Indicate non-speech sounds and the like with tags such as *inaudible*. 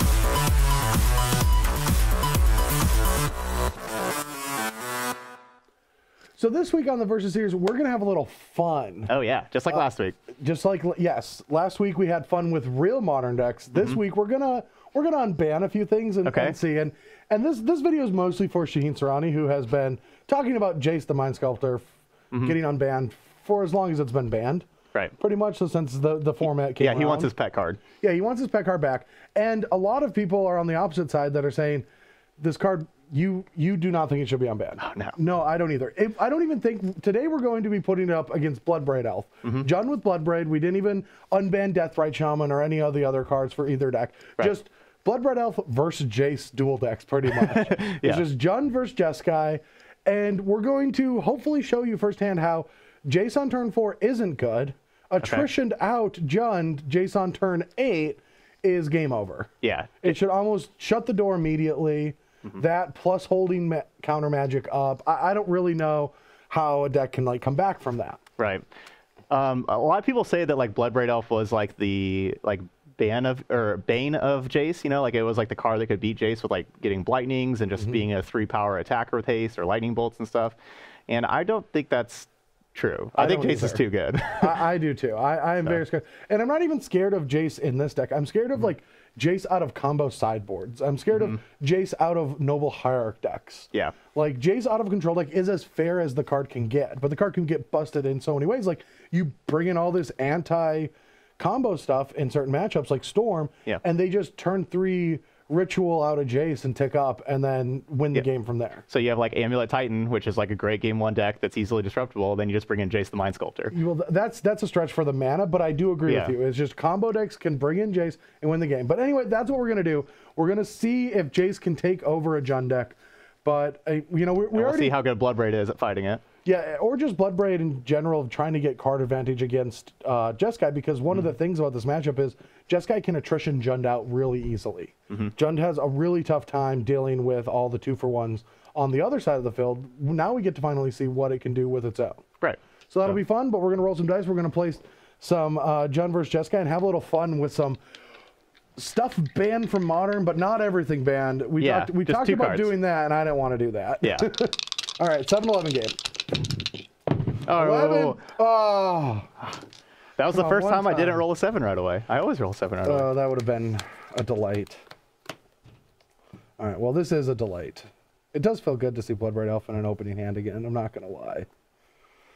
So this week on the Versus series, we're gonna have a little fun. oh yeah, just Uh, like last week. just like yes, last week we had fun with real modern decks. This week we're gonna we're gonna unban a few things and, Mm-hmm. Okay. and see. And and this this video is mostly for Shaheen Soorani, who has been talking about Jace the Mind Sculptor f- getting unbanned for as long as it's been banned. Mm-hmm. Right. Pretty much so since the the format came. Yeah, he wants his pet card. Yeah, he wants his pet card back. And a lot of people are on the opposite side that are saying this card you you do not think it should be unbanned. Oh, no. No, I don't either. If, I don't even think today we're going to be putting it up against Bloodbraid Elf. Mm-hmm. Jund with Bloodbraid. We didn't even unban Deathrite Shaman or any of the other cards for either deck. Right. Just Bloodbraid Elf versus Jace dual decks, pretty much. *laughs* It's Yeah. just Jund versus Jeskai. And we're going to hopefully show you firsthand how Jace on turn four isn't good. Attritioned out Jund, Jace on turn eight is game over. Yeah. It should almost shut the door immediately. Mm-hmm. That plus holding ma- counter magic up. I, I don't really know how a deck can like come back from that. Right. Um, a lot of people say that like Bloodbraid Elf was like the like ban of or bane of Jace. You know, like it was like the card that could beat Jace with like getting blightnings and Mm-hmm. just being a three power attacker with haste or lightning bolts and stuff. And I don't think that's true. I, I think Jace is too good. I, I do too. I, I am very scared, and I'm not even scared of Jace in this deck. I'm scared of Mm-hmm. like Jace out of combo sideboards. I'm scared of Jace out of noble hierarch decks. Yeah. Like Jace out of control deck is as fair as the card can get, but the card can get busted in so many ways. Like you bring in all this anti combo stuff in certain matchups like Storm, Yeah. and they just turn three ritual out of Jace and tick up and then win the Yeah. game from there. so you have like Amulet Titan, which is like a great game one deck that's easily disruptible. Then you just bring in Jace the Mind Sculptor. Well, that's that's a stretch for the mana, but I do agree Yeah. with you. It's just combo decks can bring in Jace and win the game. But anyway, that's what we're gonna do. We're gonna see if Jace can take over a Jund deck. But uh, you know, we, we We'll already see how good Bloodbraid is at fighting it. Yeah, or just Bloodbraid in general of trying to get card advantage against uh, Jeskai because one of the things about this matchup is Jeskai can attrition Jund out really easily. Jund has a really tough time dealing with all the two for ones on the other side of the field. Now we get to finally see what it can do with its own. Right. So that'll be fun, but we're going to roll some dice. We're going to play some uh, Jund versus Jeskai and have a little fun with some stuff banned from Modern, but not everything banned. We Yeah, talked, we talked about cards. doing that, and I didn't want to do that. Yeah. *laughs* All right, 7 11 game. Oh, 11. Oh, that was the on, first one time, I didn't roll a seven right away. I always roll seven right oh, away. oh, that would have been a delight. All right, well, this is a delight. It does feel good to see Bloodbraid Elf in an opening hand again. I'm not going to lie.